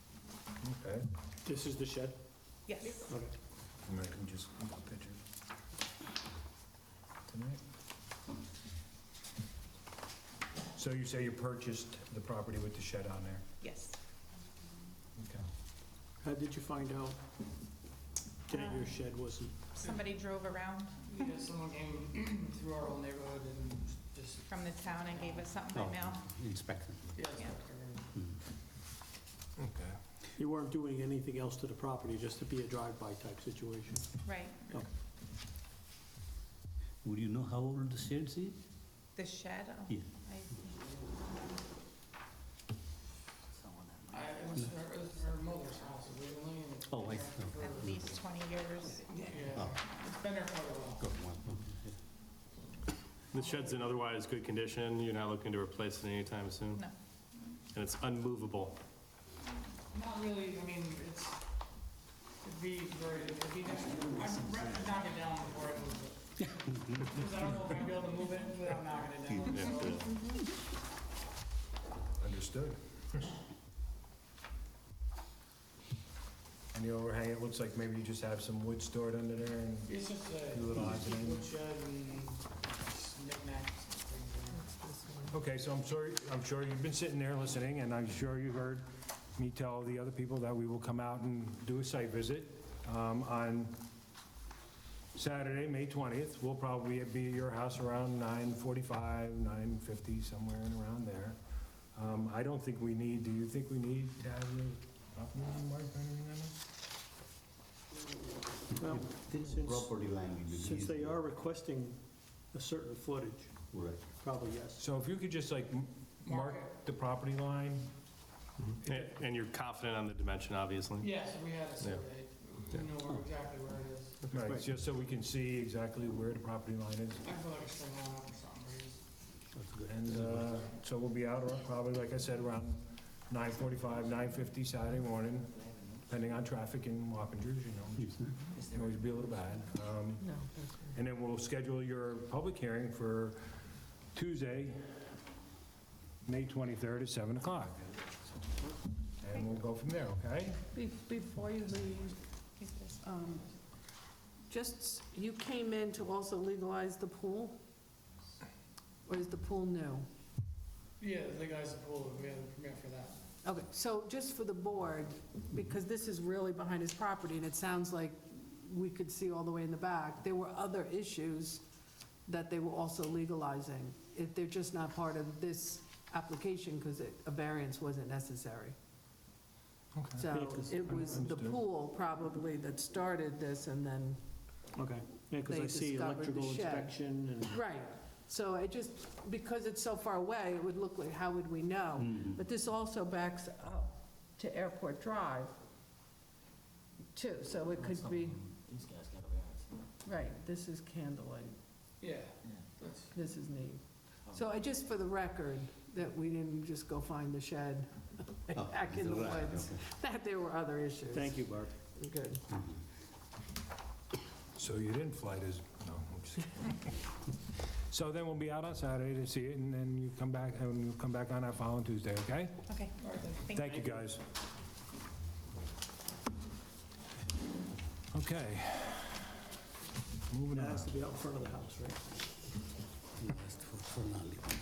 Okay. This is the shed? Yes. Okay. And I can just look at the picture. Tonight? So you say you purchased the property with the shed on there? Yes. Okay. How did you find out that Uh. your shed wasn't? Somebody drove around Yeah, someone came through our whole neighborhood and just, from the town and gave us something by Oh. mail. Inspector. yeah. Yeah. Okay. You weren't doing anything else to the property, just to be a drive-by type situation? Right. Okay. Would you know how old the shed is? The shed? oh, Yeah. I- I, it was her, it was her mother's house originally and. it's been Oh, I- there for- At least 20 years. Yeah, it's been there for a while. Got one. The shed's in otherwise good condition, you're not looking to replace it anytime soon? No. And it's unmovable. Not really, I mean, it's, it'd be very, it'd be, I'd rather knock it down before I move it. Because I don't know if I'd be able to move it without knocking it down. Yeah, so- yeah. Understood. And the overhang, it looks like maybe you just have some wood stored under there and It's just a do a little odds and ends. woodshed and just knickknacks and things Okay, so I'm sorry, I'm sure you've been sitting there listening, and I'm sure you heard me tell the other people that we will come out and do a site visit um, on Saturday, May 20th. We'll probably be at your house around 9:45, 9:50, somewhere in around there. Um, I don't think we need, do you think we need to have a property line marked or anything on it? Well, There is a Since- property line. will be since they used. are requesting a certain footage, Right. probably yes. So if you could just like m- mark Mark the property line, And- And you're confident on the dimension, in there. obviously? Yeah, so we had a survey, we Yeah. know where- exactly where it is. right, Right. just so we can see exactly where the property line is. I feel like it's still on or something, but it's- That's good. And uh, so we'll be out ar- probably, like I said, around 9:45, 9:50 Saturday morning, depending on traffic in Wappingers, you know, which Yes, sir. can always be a little bad. Um, And then we'll schedule your public hearing for Tuesday, May 23rd at 7 o'clock. And we'll go from there, okay? Be- Before you leave, He's just- um, just, you came in to also legalize the pool? Or is the pool new? Yeah, the guys at Pool, we had a permit for that. Okay, so just for the board, because this is really behind his property, and it sounds like we could see all the way in the back, there were other issues that they were also legalizing, if they're just not part of this application, because a variance wasn't necessary. So uh, it was the Understood. pool probably that started this, and then Okay, yeah, because I They see discovered the electrical shed. inspection and... Right, so I just, because it's so far away, it would look like, how would we know? Mm-hmm. But this also backs up to Airport Drive, too, so it could be, right, this is Candlelight, Yeah, that's, this is neat. Oh. So I, just for the record, that we didn't just go find the shed Oh, back in the right, woods, okay. that there were other issues. Thank you, Barb. Good. So you didn't fly this, no, I'm just kidding. So then we'll be out on Saturday to see it, and then you come back, and you'll come back on that following Tuesday, okay? Okay. Thank Thank you, guys. Okay. Moving That on. has to be out in front of the house, right? Just for- for now, leave.